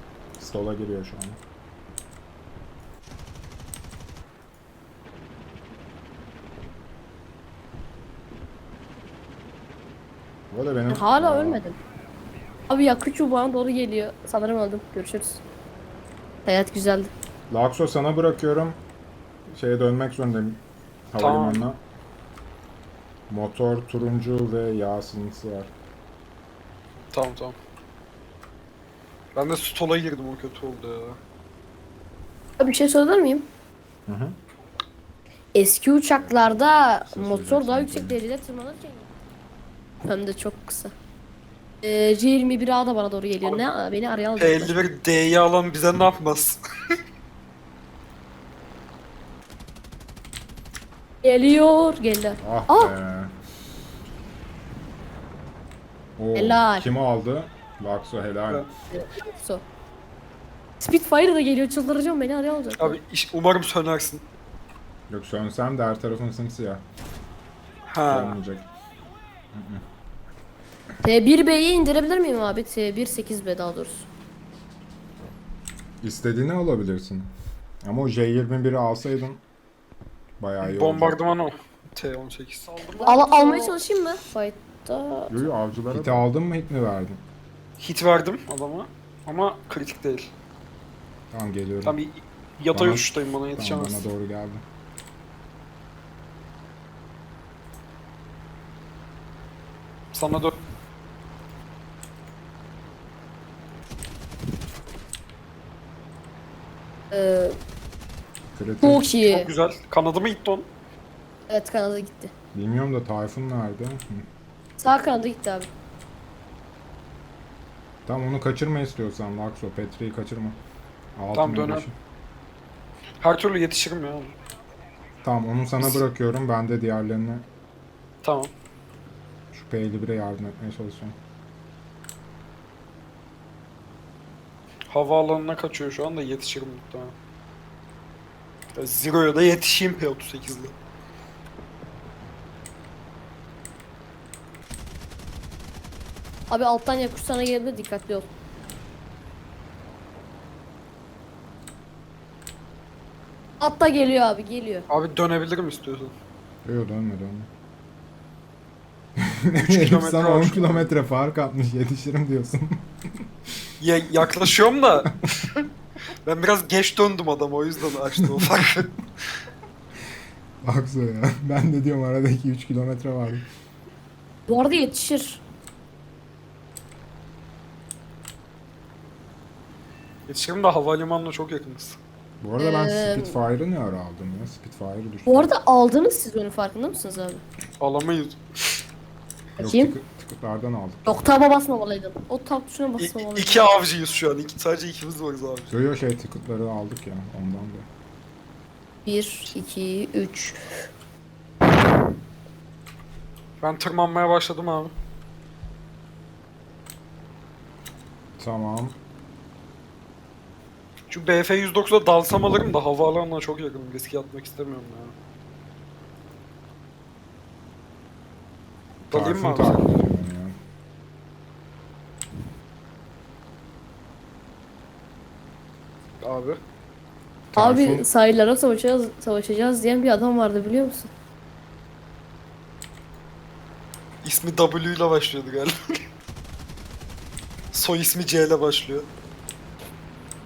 Stola giriyor şu an. Bu arada benim... Hala Aa, ölmedim. Abi yakı çubuğuna doğru geliyor. Sanırım öldüm. Görüşürüz. Hayat güzeldi. Laxo sana bırakıyorum. Şeye dönmek zorundayım. Havalimanına. Motor turuncu ve yağ sıntısı var. Tamam tamam. Ben de stola girdim o kötü oldu ya. Abi bir şey söyler miyim? Hı hı. Eski uçaklarda Ses motor daha yüksek derecede tırmanırken hem de çok kısa. Ee, C21A da bana doğru geliyor. Ne beni arayan alacaklar. P51 D'yi alan bize ne yapmaz? Geliyor, geldi. Ah Ah! be. Oo, Helal. Kim aldı? Laxo helal. So. Spitfire da geliyor. Çıldıracağım beni arayan alacaklar. Abi iş, umarım sönersin. Yok sönsem de her tarafın simsiyah. Ha. Sönmeyecek. T1B'yi indirebilir miyim abi? T18B daha doğrusu. İstediğini alabilirsin. Ama o J21'i alsaydın bayağı iyi olacak. Bombardıman o. T18. Al almaya çalışayım mı? Fight'ta. Yo yo avcılara Hiti aldın mı hit mi verdin? Hit verdim adama. Ama kritik değil. Tamam geliyorum. Tam yatay Bana- uçuştayım bana Tamam yetişemez. bana doğru geldi. Sana da Ee, Kritik. çok iyi. çok güzel. Kanadı mı gitti onun? Evet Kanada gitti. Bilmiyorum da Tayfun nerede? Hı. Sağ kanada gitti abi. Tamam onu kaçırma istiyorsan Laxo. Petri'yi kaçırma. Altın Tamam, döner. beşi. Her türlü yetişirim ya. Tamam onu sana bırakıyorum. Ben de diğerlerine Tamam. şu P51'e yardım etmeye çalışacağım. Havaalanına kaçıyor şu anda yetişirim muhtemelen. Ya Zero'ya da yetişeyim P38'le. Abi alttan yakuş sana geldi dikkatli ol. Hatta geliyor abi geliyor. Abi dönebilirim istiyorsan. Yok dönme dönme. 3 kilometre Sana var 10 şu an. kilometre fark atmış yetişirim diyorsun. Ya, yaklaşıyorum da. ben biraz geç döndüm adama o yüzden açtı o farkı. Akso ya. Ben de diyorum arada 2-3 kilometre var. Bu arada yetişir. Yetişirim de havalimanına çok yakınız. Bu arada ben Ee, Spitfire'ı ne ara aldım ya? Spitfire'ı düştüm. Bu arada aldınız siz onu farkında mısınız abi? Alamayız. Yok, Bakayım. tıkı- tıkıtlardan aldık. Yok taba basmamalıydın. O tab tuşuna İ- basmamalıydın. iki avcıyız şu an. İki, sadece ikimiz varız abi. Yo yo şey tıkıtları aldık ya ondan da. 1, 2, 3. Ben tırmanmaya başladım abi. Tamam. Şu BF-109'a dalsam alırım da havaalanına çok yakın. Riske atmak istemiyorum ya. Dalayım mı Tayfun abi? takip sen? ya. Abi. Tayfun- Abi sahillere savaşacağız, savaşacağız diyen bir adam vardı biliyor musun? İsmi W ile başlıyordu galiba. Soy ismi C ile başlıyor.